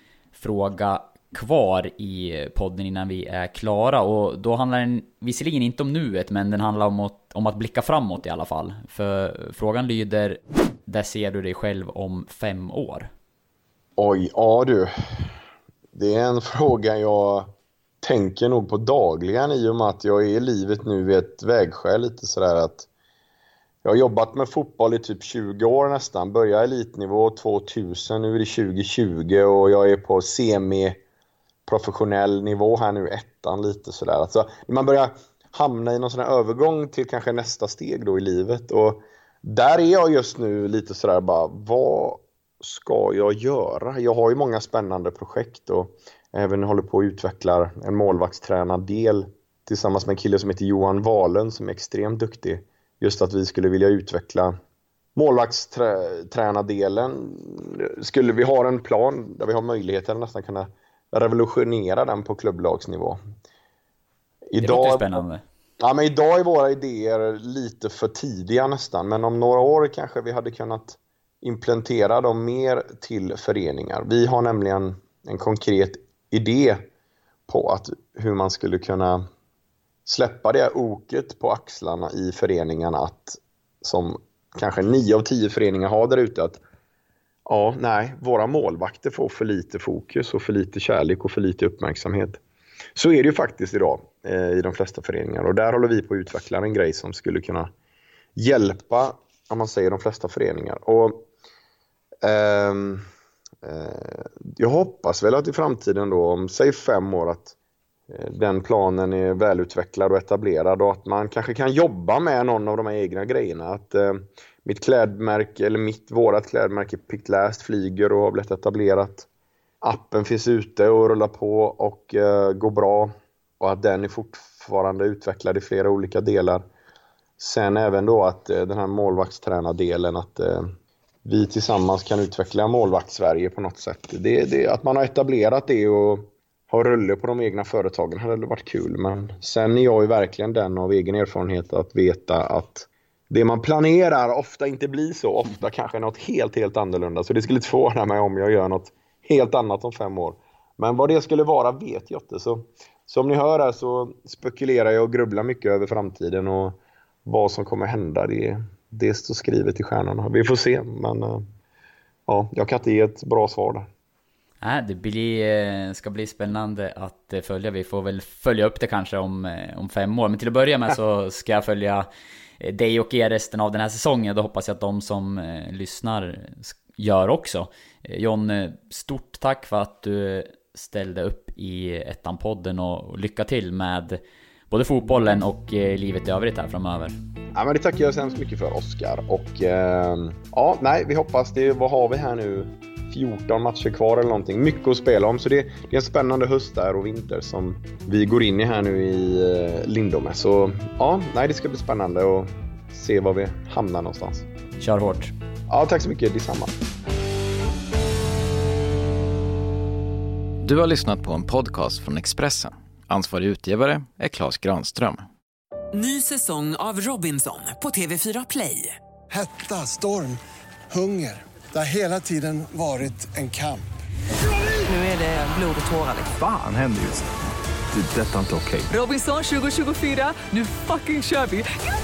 fråga kvar i podden innan vi är klara och då handlar den visserligen inte om nuet men den handlar om att, om att blicka framåt i alla fall. För frågan lyder, där ser du dig själv om fem år? Oj, ja du. Det är en fråga jag tänker nog på dagligen i och med att jag är i livet nu vid ett vägskäl lite sådär att jag har jobbat med fotboll i typ 20 år nästan. Började elitnivå 2000, nu är det 2020 och jag är på semi professionell nivå här nu, ettan lite sådär. Alltså, man börjar hamna i någon sån här övergång till kanske nästa steg då i livet och där är jag just nu lite sådär bara, vad ska jag göra? Jag har ju många spännande projekt och även håller på att utveckla en målvaktstränardel tillsammans med en kille som heter Johan Walen som är extremt duktig. Just att vi skulle vilja utveckla målvaktstränardelen. Skulle vi ha en plan där vi har möjligheten att nästan kunna revolutionera den på klubblagsnivå. Idag, det låter spännande. Ja, men idag är våra idéer lite för tidiga nästan, men om några år kanske vi hade kunnat implementera dem mer till föreningar. Vi har nämligen en konkret idé på att hur man skulle kunna släppa det oket på axlarna i föreningarna att som kanske nio av tio föreningar har där ute att ja, nej, våra målvakter får för lite fokus och för lite kärlek och för lite uppmärksamhet. Så är det ju faktiskt idag eh, i de flesta föreningar och där håller vi på att utveckla en grej som skulle kunna hjälpa, om man säger de flesta föreningar. Och, eh, eh, jag hoppas väl att i framtiden då, om säg fem år, att eh, den planen är välutvecklad och etablerad och att man kanske kan jobba med någon av de här egna grejerna. Att eh, mitt klädmärke, eller mitt, vårat klädmärke Pick Last flyger och har blivit etablerat. Appen finns ute och rullar på och uh, går bra. Och att den är fortfarande utvecklad i flera olika delar. Sen även då att uh, den här målvaktstränardelen, att uh, vi tillsammans kan utveckla målvakt-Sverige på något sätt. Det, det, att man har etablerat det och har rulle på de egna företagen hade varit kul. Men sen är jag ju verkligen den av egen erfarenhet att veta att det man planerar ofta inte blir så. Ofta kanske något helt, helt annorlunda. Så det skulle inte förvåna mig om jag gör något helt annat om fem år. Men vad det skulle vara vet jag inte. Så som ni hör här så spekulerar jag och grubblar mycket över framtiden och vad som kommer hända. Det, det står skrivet i stjärnorna. Vi får se, men eh, ja, jag kan inte ge ett bra svar där. Nej, det blir, eh, ska bli spännande att eh, följa. Vi får väl följa upp det kanske om, om fem år. Men till att börja med så ska jag följa Eh, dig och er resten av den här säsongen. Då hoppas jag att de som eh, lyssnar gör också. Eh, John, stort tack för att du ställde upp i Ettan-podden och lycka till med både fotbollen och livet i övrigt här framöver. Ja, men det tackar jag så hemskt mycket för Oskar. Och eh, ja, nej, vi hoppas det. Vad har vi här nu? 14 matcher kvar eller någonting. Mycket att spela om. Så det, det är en spännande höst där och vinter som vi går in i här nu i eh, Lindome. Så ja, nej, det ska bli spännande att se var vi hamnar någonstans. Kör hårt. Ja, tack så mycket. Detsamma. Du har lyssnat på en podcast från Expressen. Ansvarig utgivare är Klas Granström. Ny säsong av Robinson på TV4 Play. Hetta, storm, hunger. Det har hela tiden varit en kamp. Nu är det blod och tårar. Fan händer just det. Det är detta inte okej. Robinson 2024, nu fucking kör vi!